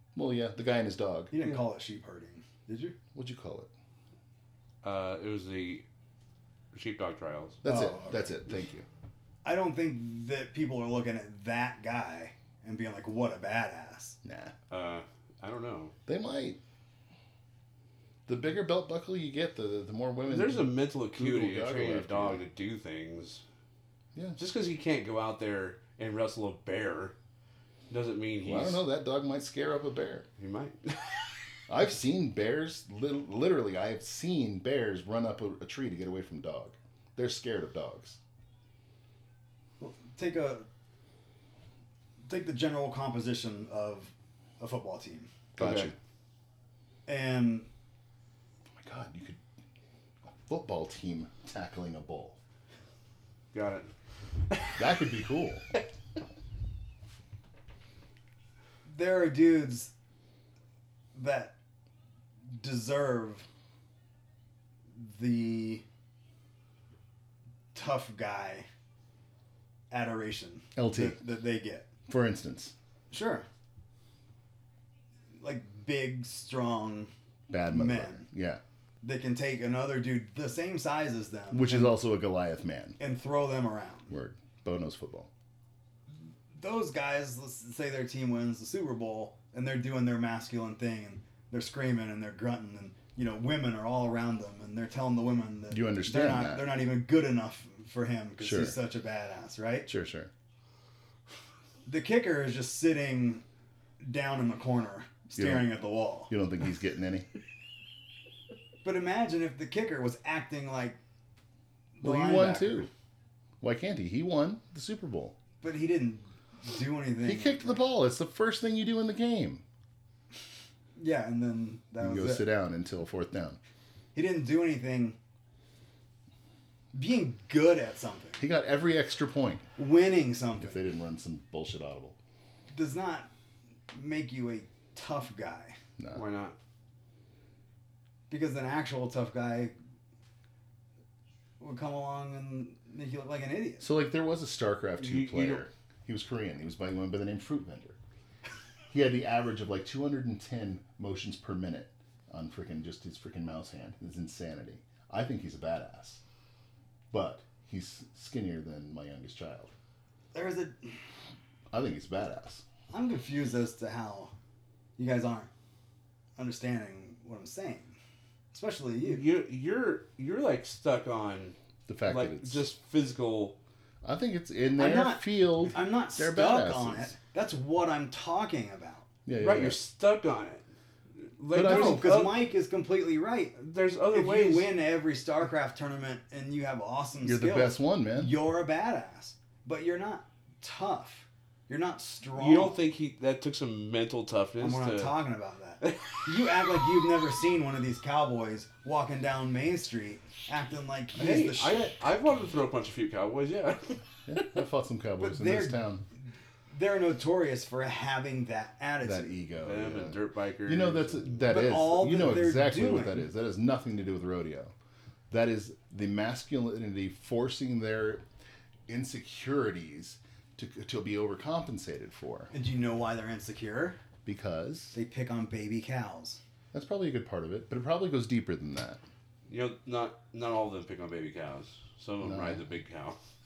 Well, yeah, the guy and his dog. it? You didn't call it sheep herding, did you? What'd you call it? uh, it was the sheepdog trials That's Oh, it. okay. That's it. Thank you. I don't think that people are looking at that guy and being like, what a badass. Nah, uh, I don't know they might. The bigger belt buckle you get, the the more women. There's a mental Google acuity of goggle training a after dog you. to do things. Yeah. Just because he can't go out there and wrestle a bear doesn't mean he's. Well, I don't know. That dog might scare up a bear. He might. I've seen bears. Lit- literally, I've seen bears run up a, a tree to get away from dog. They're scared of dogs. Well, take a take the general composition of a football team Gotcha. Okay. and Oh my god, you could a football team tackling a bull. Got it. That could be cool. there are dudes that deserve the tough guy adoration LT. That, that they get For instance, sure like big strong bad motherfucker. Man. Yeah, that can take another dude the same size as them which is also a Goliath man. and throw them around Word. Bo knows football. those guys, let's say their team wins the Super Bowl and they're doing their masculine thing and they're screaming and they're grunting and you know women are all around them and they're telling the women that You understand they're not that. they're not even good enough for him because Sure. he's such a badass, right? Sure, sure. The kicker is just sitting down in the corner staring at the wall. You don't think he's getting any? But imagine if the kicker was acting like the Well, he won linebacker, too. Why can't he? He won the Super Bowl. but he didn't do anything. He kicked the ball. It's the first thing you do in the game. Yeah, and then that you go was it. sit down until fourth down. He didn't do anything. Being good at something, He got every extra point winning if they something, didn't run some bullshit audible. does not make you a tough guy. No. Why not? Because an actual tough guy would come along and make you look like an idiot. So like there was a StarCraft You- two you player. don't- he was Korean. He was by one by the name Fruit Vendor. He had the average of like 210 motions per minute on freaking just his freaking mouse hand. It's insanity. I think he's a badass, but he's skinnier than my youngest child. There's a. I think he's badass. I'm confused as to how you guys aren't understanding what I'm saying. Especially you. You you're you're like stuck on The fact like that it's just physical. I think it's in I'm their not- field. I'm not They're stuck on badasses. it. That's what I'm talking about. yeah, yeah, right, yeah. you're stuck on it. Like But I there's, No, think- because oth- Mike is completely right. there's other if ways. you win every StarCraft tournament and you have awesome You're the skills, best one, man. you're a badass. But you're not tough. You're not strong. You don't think he that took some mental And toughness we're not to talking about that. you act like you've never seen one of these cowboys walking down Main Street acting like he's Hey, the shit. I, I wanted to throw a punch a few cowboys, yeah. Yeah, I fought some cowboys But in this they're- town. They're notorious for having that attitude. That e- ego. Them Oh, yeah. and dirt bikers. You know that's and- that But is. all You that know they're exactly what that doing- is. That has nothing to do with rodeo. That is the masculinity forcing their insecurities to, to be overcompensated for. And do you know why they're insecure? Because They pick on baby cows. that's probably a good part of it, but it probably goes deeper than that. You know, not not all of them pick on baby cows. Some of them No. ride the big cow.